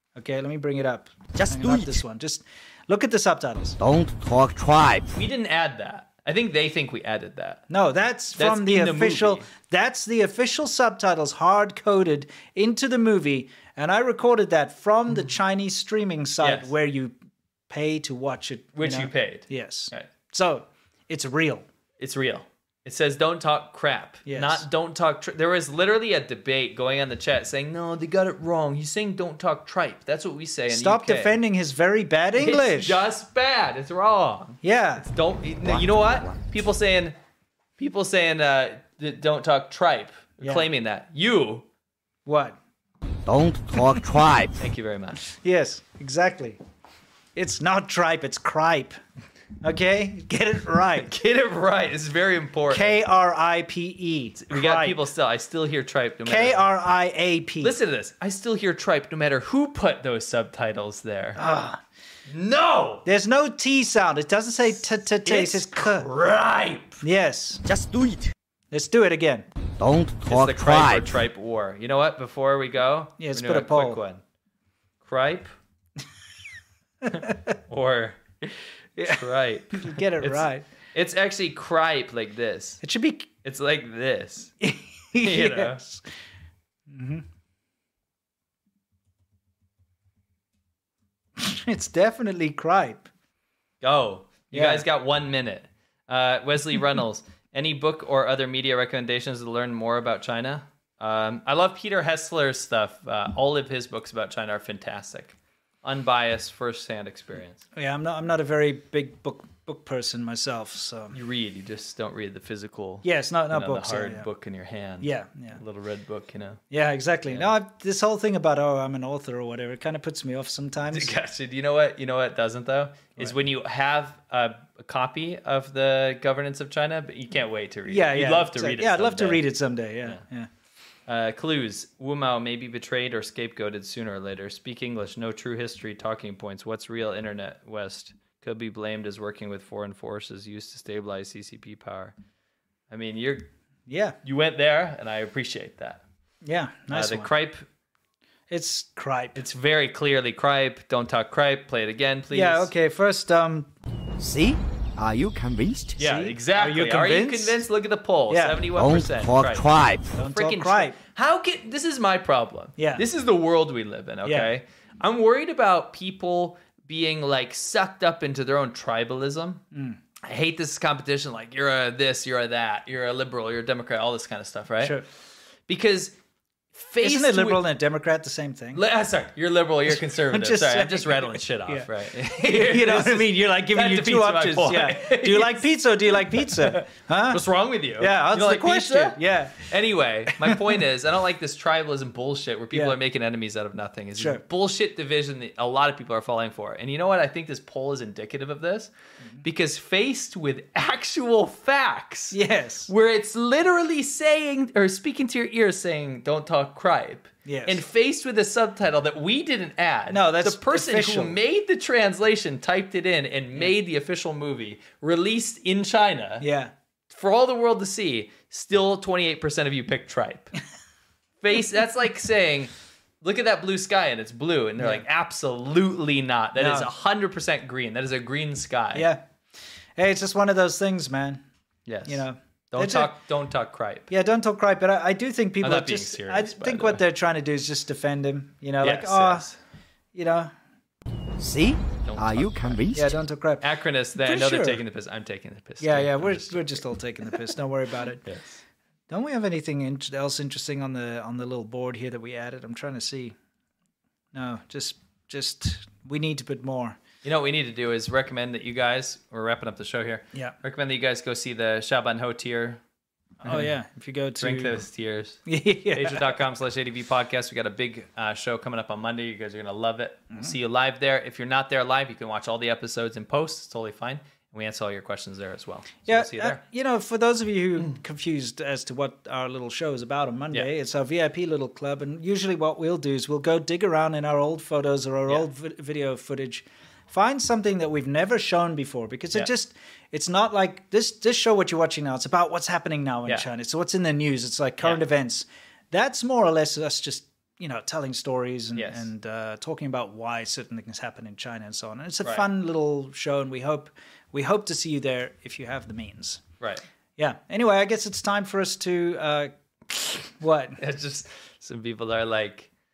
Okay, let me bring it up. Just do this one. Just look at the subtitles. Don't talk tribe. We didn't add that. I think they think we added that. No, that's That's from the in the official. movie. that's the official subtitles hard coded into the movie, and I recorded that from the Chinese streaming site Mm-hmm. Yes. where you pay to watch it. Which you know? paid. Yes. Right. So it's real. It's real. It says don't talk crap. Yes. Not don't talk. Tri- there was literally a debate going on in the chat saying no, they got it wrong. He's saying don't talk tripe. That's what we say. In the Stop UK. defending his very bad It's English. just bad. It's wrong. yeah. Don't. You know what? People saying, people saying, uh, th- don't talk tripe. Yeah. Claiming that you. What? Don't talk tribe. Thank you very much. Yes, exactly. It's not tripe, it's cripe. Okay? Get it right. Get it right. This is very important. K R I P E. we got people still. I still hear tripe. No matter K R E. I A P. Listen to this. I still hear tripe no matter who put those subtitles there. No! There's Ah, no T sound. It doesn't say t t t. It It's says k. Tripe! Yes. Just do it. Let's do it again. Don't It's talk the tribe. cripe or tripe war. You know what? Before we go, Yeah, let's we're doing put a poll. quick one. Cripe or tripe. Get it It's- right. It's actually cripe like this. It should be. It's like this. You know. yes. hmm it's definitely cripe. Go. You Yeah. guys got one minute. Uh, Wesley Runnels, any book or other media recommendations to learn more about China? Um, I love Peter Hessler's stuff. Uh, all of his books about China are fantastic. Unbiased, first-hand experience. Yeah, I'm not. I'm not a very big book book person myself, so you read. You just don't read the physical. Yeah, it's not- you not know, the books, yeah, hard yeah. book in your hand. Yeah, yeah. Little red book, you know. Yeah, exactly. No, I, this whole thing about oh, I'm an author or whatever, it kind of puts me off sometimes. Gotcha. You know what? You know what doesn't though is when you have a, a copy of the Governance of China, but you can't wait to read. Yeah, it. yeah, You'd love to exactly. read it. Yeah, I'd love to someday. read it someday, yeah, yeah. Uh, clues: Wu Mao may be betrayed or scapegoated sooner or later. Speak English. No true history. Talking points. What's real? Internet West could be blamed as working with foreign forces used to stabilize CCP power. I mean, you're yeah, you went there, and I appreciate that. Yeah, nice uh, the one. Cripe. It's Cripe. It's very clearly Cripe. Don't talk Cripe. Play it again, please. Yeah, okay. First, um, See? Are you convinced? Yeah, exactly. Are you convinced? Look at the poll. Yeah. Seventy-one percent. Don't talk tripe. Don't Freaking talk tripe. How can this is my problem? Yeah. This is the world we live in. Okay. I'm worried about people being like sucked up into their own tribalism. Mm. I hate this competition. Like you're a this, you're a that, you're a liberal, you're a Democrat, all this kind of stuff, right? Sure. Because faced isn't it liberal With, and a Democrat the same thing? Li- ah, sorry, you're liberal, you're conservative. just sorry, saying. I'm just rattling shit off, Yeah. right? you know This what I is- mean? You're like giving that you defeats two my options. point. Yeah. Do you like pizza or do you like pizza? Huh? What's wrong with you? Yeah, that's You the don't like question. pizza? Yeah. Anyway, my point is, I don't like this tribalism bullshit where people Yeah. are making enemies out of nothing. It's Sure. bullshit division that a lot of people are falling for. And you know what? I think this poll is indicative of this Mm-hmm. because faced with actual facts, yes, where it's literally saying or speaking to your ear saying, "Don't talk cripe." Yes. And faced with a subtitle that we didn't add. No, that's the person official. who made the translation, typed it in, and made the official movie released in China Yeah. for all the world to see, still 28% of you picked tripe. Face, that's like saying, look at that blue sky and it's blue. And they're Yeah. like, absolutely not. That No. is 100% green. That is a green sky. Yeah. Hey, it's just one of those things, man. Yes. You know. Don't It's a- talk, don't talk cripe. Yeah, don't talk right, but I, I do think people not are being just. serious, I by think the what they're trying to do is just defend him. You know, like Yes, oh, yes. you know, See? Are you convinced? yeah, don't talk crap. Acronist, they, I For know sure. they're taking the piss. I'm taking the piss. Yeah, too. yeah, we're we're just all taking the piss. Don't worry about it. Yes. Don't we have anything in- else interesting on the on the little board here that we added? I'm trying to see. No, just just we need to put more. You know what we need to do is recommend that you guys, we're wrapping up the show here. Yeah. Recommend that you guys go see the Shaban Ho tier. Oh yeah, if you go to Drink those tears. Yeah. Patreon.com slash ADV podcast. We got a big uh, show coming up on Monday. You guys are going to love it. We'll Mm-hmm. See you live there. If you're not there live, you can watch all the episodes in post. It's totally fine. And we answer all your questions there as well. So Yeah, we'll see you uh, there. you know, for those of you who are confused as to what our little show is about on Monday, it's our VIP little club, and usually what we'll do is we'll go dig around in our old photos or our old vi- video footage, find something that we've never shown before because Yeah. it just it's not like this this show what you're watching now. It's about what's happening now in Yeah. China. It's what's in the news. It's like current events. That's more or less us just you know telling stories and, Yes. and uh, talking about why certain things happen in China and so on. And it's a Right. fun little show, and we hope we hope to see you there if you have the means. Right. Yeah. Anyway, I guess it's time for us to uh, what? It's just some people are like